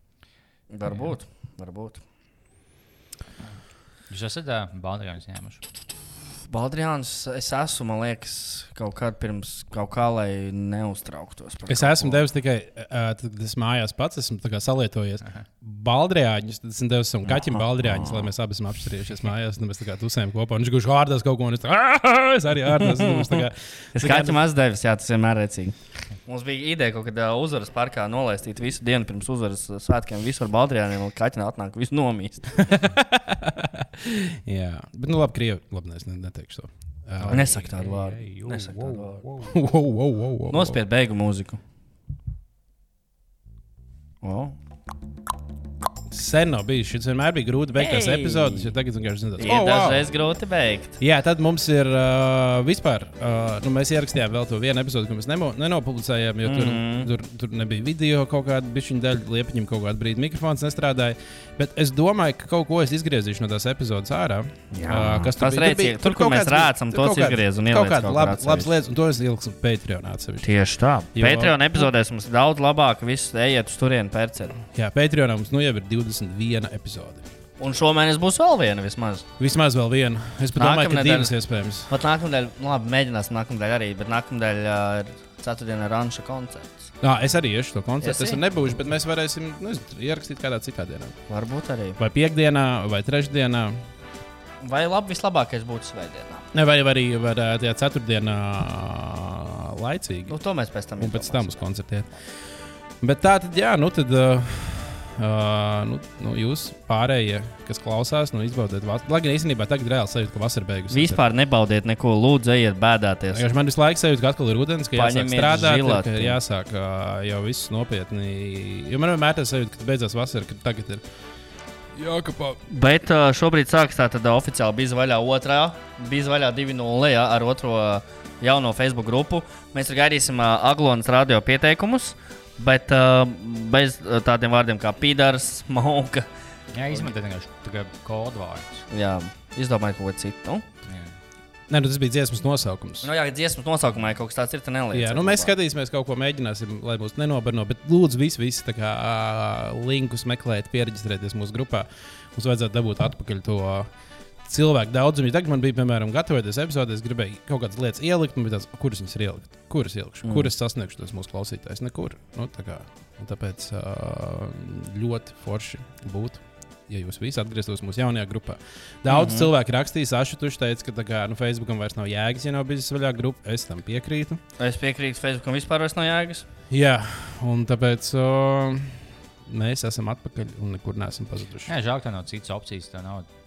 Varbūt. Varbūt. Jūs esat uh, Baltāņu ņēmuši. Baldrians, es esmu, man liekas, kaut kādā pirms kaut kā, lai neuztrauktos. par Es kaut esmu ko. devis tikai, ā, tad, kad es mājās pats esmu tā kā salietojies. Baldriāņus, tad esmu devis savam kaķim baldriāņus, lai mēs abi esam apstrīdējušies mājās. Tad mēs tā kā tusējam kopā, un viņš guž ārdās kaut ko, un es, tā, "Ā, es arī ārdās. un mums tā kā- Es tā kā- skatos, maz devis, jā, tas vienmēr ir rēcīgi. Mums bija ideja, ka, kad uh, uzvaras parkā nolaistīt visu dienu pirms uzvaras uh, svētkiem, visur Baldrianiem, un kaķinā atnāk visu nomīst. Jā, bet nu labi, krievi, labi, nē, es ne- neteikšu to. Ā, Nesaka tādu vārdu. Nesaka tādu vārdu. wow, wow, wow, wow. Nospied beigu mūziku. O, Sen nav bijis. Šis vienmēr bija grūti beigās Ei! epizodes, jo tagad vienkārši zinu, ir "Oh, dažreiz grūti beigt. Jā, tad mums ir uh, vispār. Uh, nu, mēs ierakstījām vēl to vienu epizodi, ko mēs nemo, nenopublicējām, jo tur, Mhm. mm. tur, tur nebija video kaut kāda bišķiņa daļa, liepiņam kaut kādu brīdi mikrofons nestrādāja. Bet es domāju, ka kaut ko es izgriezīšu no tās epizodes ārā. Jā, uh, kas Tas bija? rēcīgi. Tur, kur kaut mēs kāds bija- rācam, tur tos kaut kāds- izgriez un kaut ieliec kādas kaut kur lab, atsevišķi. labas lietas, un to es ieliksim Patreon atsevišķi. Tieši tā. Jo- Patreon epizodēs mums daudz labāk, viss ejiet uz turieni pērciet. Jā, Patreon mums nu jau ir 21 epizode. Un šomēnes būs vēl viena vismaz. Vismaz vēl viena. Es pat domāju, ka Nākamnedēļ. divas iespējams. Pat nākamdēļ, nu labi, mēģināsim nākamdēļ arī, bet nākamdēļ uh, ir ceturtdiena ranča koncerts. Nā, es arī iešu to koncertu. Iesi? Es tur nebūšu, bet mēs varēsim nu, es- ierakstīt kādā citā dienā. Varbūt arī. vai piekdienā, vai trešdienā. Vai labi vislabākais būtu svētdienā? Ne, vai vai arī var ā, tajā ceturtdienā ā, laicīgi. Nu, to mēs pēc tam Un pēc tam uz koncertiem. Bet tā tad, jā, nu tad. Uh, Uh, nu, nu, jūs pārējie, kas klausās, nu, izbaudiet vasaru. Lai gan īstenībā tagad reāli sajūta, ka vasara beigas. Vispār nebaudiet neko, lūdzu, ejiet bēdāties. Vienkārši man visu laiku sajūta, ka atkal ir rudens, ka jāsāk Paņemiet strādāt, ir, ka žilāti. ir jāsāk ā, jau viss nopietni. Jo man vienmēr tas sajūta, ka beidzās vasara, ka tagad ir jākapā. Bet uh, šobrīd sākas tā tad oficiāli bija vaļā otrā, bija vaļā 2.0 ja, ar otro uh, jauno Facebook grupu. Mēs tur gaidīsim uh, Aglonas radio pieteikumus, bet uh, bez uh, tādiem vārdiem kā pīdārs, mauka. Jā, izmantojiet vienkārši tā kā kodvārdus. Jā, izdomāju kaut ko citu. Nē, nu, tas bija dziesmas nosaukums. Nu, jā, dziesmas nosaukumā ja kaut kas tāds ir, tad neliec. Jā, nu, mēs skatīsimies, kaut ko mēģināsim, lai mūsu nenobarno. Bet, lūdzu, visi, visi tā kā ā, linkus meklēt, pierakstieties mūsu grupā. Mums vajadzētu dabūt atpakaļ to cilvēku daudzumu. Jo Tagad man bija, piemēram, gatavoties epizodē, es gribēju kaut kādas lietas ielikt, un bija tāds, kuras viņas ir ielikt, kuras ielikšu, mm. kuras sasniegšu tos mūsu klausītājus. Nekur. Nu, tā kā, un tāpēc ā, ļoti forši būtu. Ja jūs visi atgrieztos mūsu jaunajā grupā, daudz mm -hmm. cilvēku rakstīja, Ašutuši teica, ka tā kā, nu, Facebookam vairs nav jēgas, ja nav bijusi vaļā grupa. Es tam piekrītu. Es piekrītu Facebookam vispār vairs nav jēgas. Jā, un tāpēc o, mēs esam atpakaļ un nekur neesam pazuduši. Jā, žēl, ka tev nav citas opcijas. Tev nav